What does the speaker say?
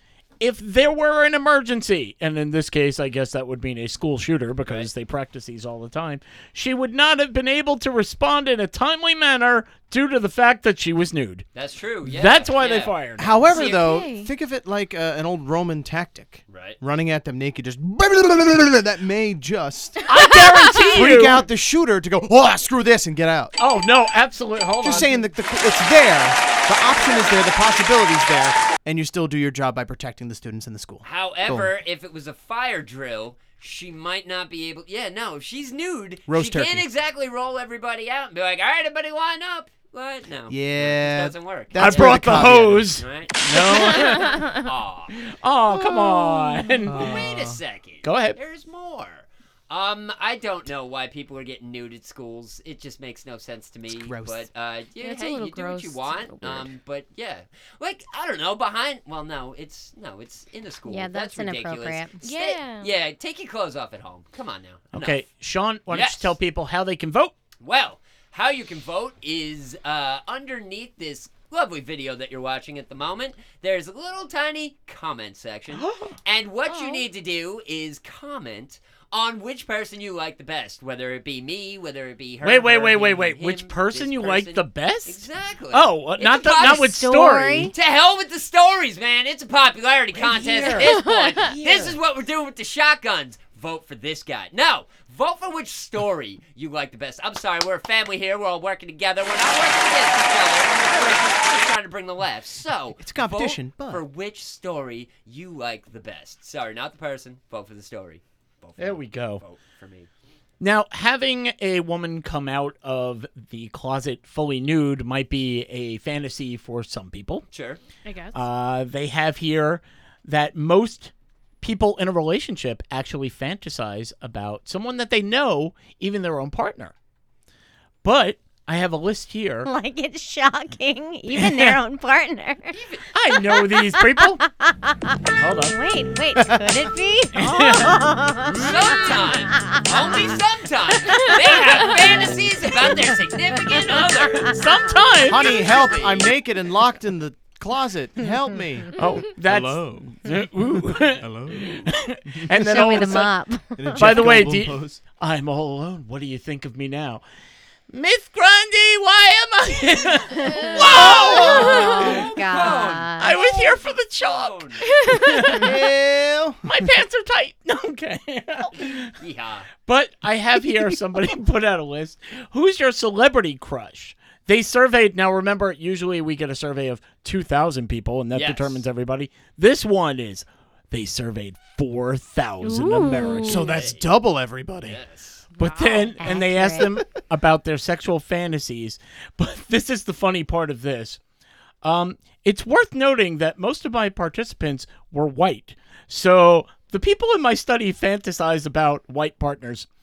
If there were an emergency, and in this case, I guess that would mean a school shooter because they practice these all the time, she would not have been able to respond in a timely manner due to the fact that she was nude. That's true. Yeah. That's why they yeah. fired her. However, though, okay. think of it like uh, an old Roman tactic. Right. Running at them naked, just that may just I guarantee you. freak out the shooter to go, oh, screw this, and get out. Oh, no, absolutely. Hold on. Just saying that the, it's there. The option is there. The possibility's there. and you still do your job by protecting the students in the school. However, if it was a fire drill, she might not be able. Yeah, no, if she's nude, Roast she can't turkey. exactly roll everybody out and be like, "All right, everybody, line up." What? No. Yeah, This doesn't work. that's I where brought the, caveat is. hose. All right. No. Aw. oh, come on. Wait a second. Go ahead. There's more. Um, I don't know why people are getting nude at schools. It just makes no sense to me. gross. But uh, yeah, it's a hey, little you gross. do It's a what you little want. Um, but yeah, like I don't know behind. Well, no, it's no, it's in a school. Yeah, that's ridiculous. inappropriate. Stay- Yeah. yeah. Take your clothes off at home. Come on now. Enough. Okay, Sean, why don't Yes. you tell people how they can vote? Well, how you can vote is uh, underneath this lovely video that you're watching at the moment. There's a little tiny comment section. Oh. and what you need to do is comment on which person you like the best, whether it be me, whether it be her. Wait, wait, her, wait, him, wait, wait. him, Which this person you like person. the best? Exactly. Oh, uh, It's not a the, not popular- with story. story. To hell with the stories, man. It's a popularity contest here. at this point. this is what we're doing with the shotguns. Vote for this guy. No, vote for which story you like the best. I'm sorry, we're a family here. We're all working together. We're not working against each other. We're just, just trying to bring the laugh. So It's a competition, vote but- for which story you like the best. Sorry, not the person. Vote for the story. Vote for There me. we go. Vote for me. Now, having a woman come out of the closet fully nude might be a fantasy for some people. Sure. I guess. Uh, they have here that most people in a relationship actually fantasize about someone that they know, even their own partner. But I have a list here. Like it's shocking, even their own partner. I know these people. Hold on. Wait, wait, could it be? Sometimes, only sometimes, they have fantasies about their significant other. Sometimes. Honey, help! I'm naked and locked in the closet. Help me. Oh, that's. Ooh. Hello. and then Show all me of a the sudden- mop. By the way, do you- I'm all alone. What do you think of me now? Miss Grundy, why am I? Whoa! Oh, God. I was here for the chalk. Phone. My pants are tight. Okay. Yeehaw. But I have here somebody put out a list. Who's your celebrity crush? They surveyed. Now, remember, usually we get a survey of 2,000 people, and that Yes. determines everybody. This one is they surveyed 4,000 Americans. so that's double everybody. Yes. But then, and they asked them about their sexual fantasies. But this is the funny part of this. Um, it's worth noting that most of my participants were white. So the people in my study fantasized about white partners.